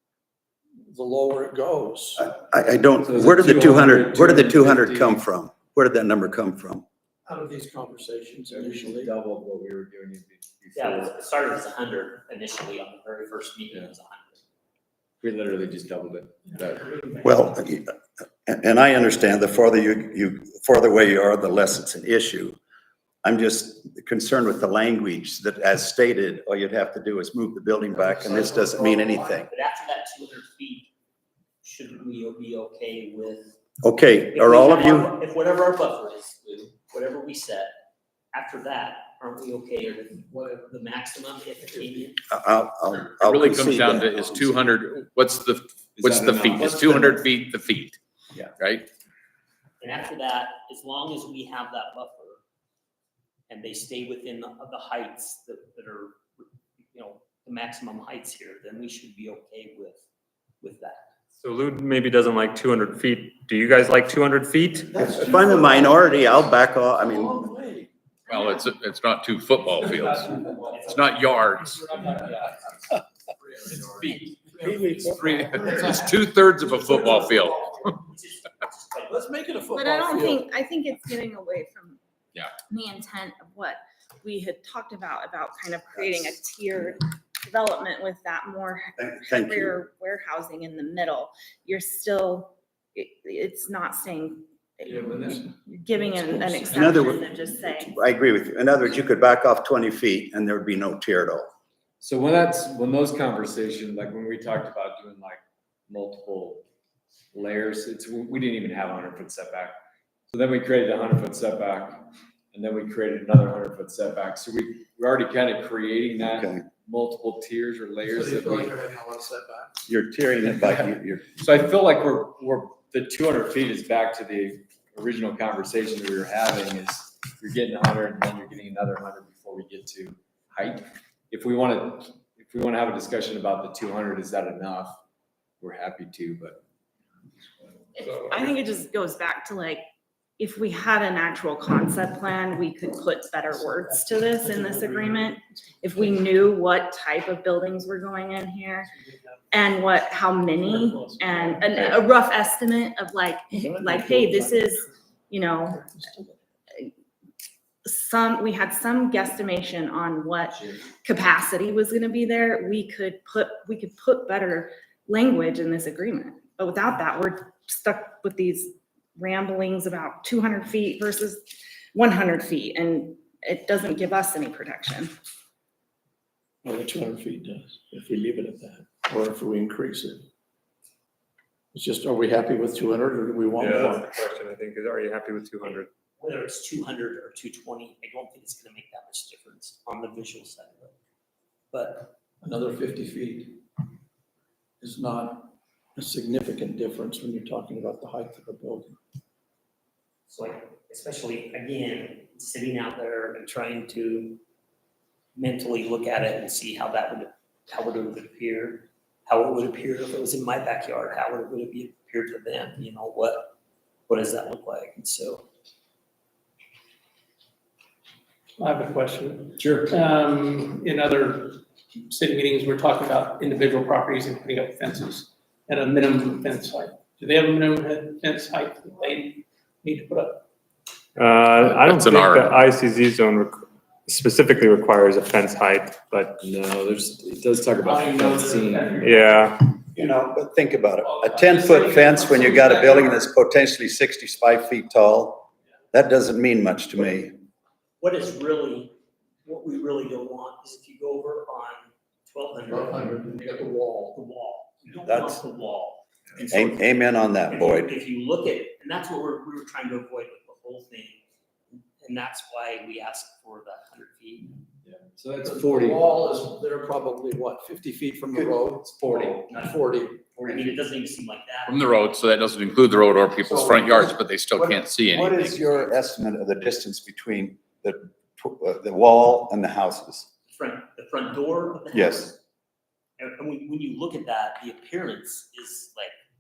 the lower it goes. I, I don't, So is where it did the two hundred, 200, where did the two hundred 250? come from? Where did that number come from? Out of these conversations So we should initially, double what we were doing be- yeah, it was- before. it started as hundred initially on the very first meeting, it was hundred. We literally just doubled it. That- Well, and, and I understand the farther you, you, farther away you are, the less it's an issue. I'm just concerned with the language that as stated, all you'd have to do is move the building back and this doesn't mean anything. But after that two hundred feet, shouldn't we be okay with? Okay, are all of you, If whatever our buffer is, Lou, whatever we set, after that, aren't we okay with whatever the maximum if it came in? I'll, I'll. It I'll really comes concede down that. to is two hundred, what's the, Is what's that the enough? feet? Is What's two hundred feet the feet? Yeah. Right? And after that, as long as we have that buffer and they stay within the, the heights that, that are, you know, the maximum heights here, then we should be okay with, with that. So Lou maybe doesn't like two hundred feet. Do you guys like two hundred feet? If I'm a minority, I'll back off, I mean, Long way. Well, it's, it's not two football fields. It's not yards. It's feet. It's three, it's two thirds of a football field. Which is- which is quite- Let's make it a football But I don't field. think, I think it's getting away from. Yeah. The intent of what we had talked about, about kind of creating a tiered development with that more thank- thank you. rear warehousing in the middle. You're still, it, it's not saying, giving an, an In other exception wo- and just saying. I agree with you. In other words, you could back off twenty feet and there would be no tier at all. So when that's, when those conversations, like when we talked about doing like multiple layers, it's, we didn't even have a hundred foot setback. So then we created a hundred foot setback and then we created another hundred foot setback. So we, we're already kind of creating that Okay, multiple tiers or So you layers that feel like we. you're having a lot of setbacks. you're tearing it back, you- you're, So I feel like we're, we're, the two hundred feet is back to the original conversation that we were having is you're getting hundred and then you're getting another hundred before we get to height. If we wanna, if we wanna have a discussion about the two hundred, is that enough? We're happy to, but. It's- I think it just goes back to like, if we had an actual concept plan, we could put better words to this in this agreement. If we knew what type of buildings were going in here and what, how many and, and a rough estimate of like, like, hey, this is, you know, some, we had some guesstimation on what capacity was gonna be there. We could put, we could put better language in this agreement. But without that, we're stuck with these ramblings about two hundred feet versus one hundred feet, and it doesn't give us any protection. Well, the two hundred feet does, if we leave it at that, or if we increase it. It's just, are we happy with two hundred or do we want more? question, I think, is are you happy with two hundred? Whether it's two hundred or two twenty, I don't think it's gonna make that much difference on the visual side of it. But Another fifty feet is not a significant difference when you're talking about the height of a building. So like, especially again, sitting out there and trying to mentally look at it and see how that would, how would it would appear? How it would appear if it was in my backyard, how would it, would it be- appear to them, you know, what, what does that look like? And so, I have a question. Sure. Um, in other city meetings, we're talking about individual properties and putting up fences at a minimum fence height. Do they have a minimum fence height that they need to put up? Uh, I don't That's an think the R. ICZ zone requ- specifically requires a fence height, but No, there's, it does talk about How do you know that- fencing. yeah, you know, but think about it. A ten-foot fence when you got a building that's potentially sixty-five feet tall, that doesn't mean much to me. what is really, what we really don't want is if you go over on twelve hundred, and you got the wall. the wall, you don't That's- want the wall. And so A- Amen on that, If you- Boyd. If you look at, and that's what we're, we were trying to avoid with the whole thing. And that's why we asked for the hundred feet. Yeah, So that's The forty, Wall is, they're probably what, fifty feet from the road? it's forty. Not forty. I mean, it doesn't even seem like that. From the road, so that doesn't include the road or people's front yards, but they still can't see What is anything. your estimate of the distance between the, tw- uh, the wall and the houses? The Front, the front door of the house. Yes. And, and when, when you look at that, the appearance is like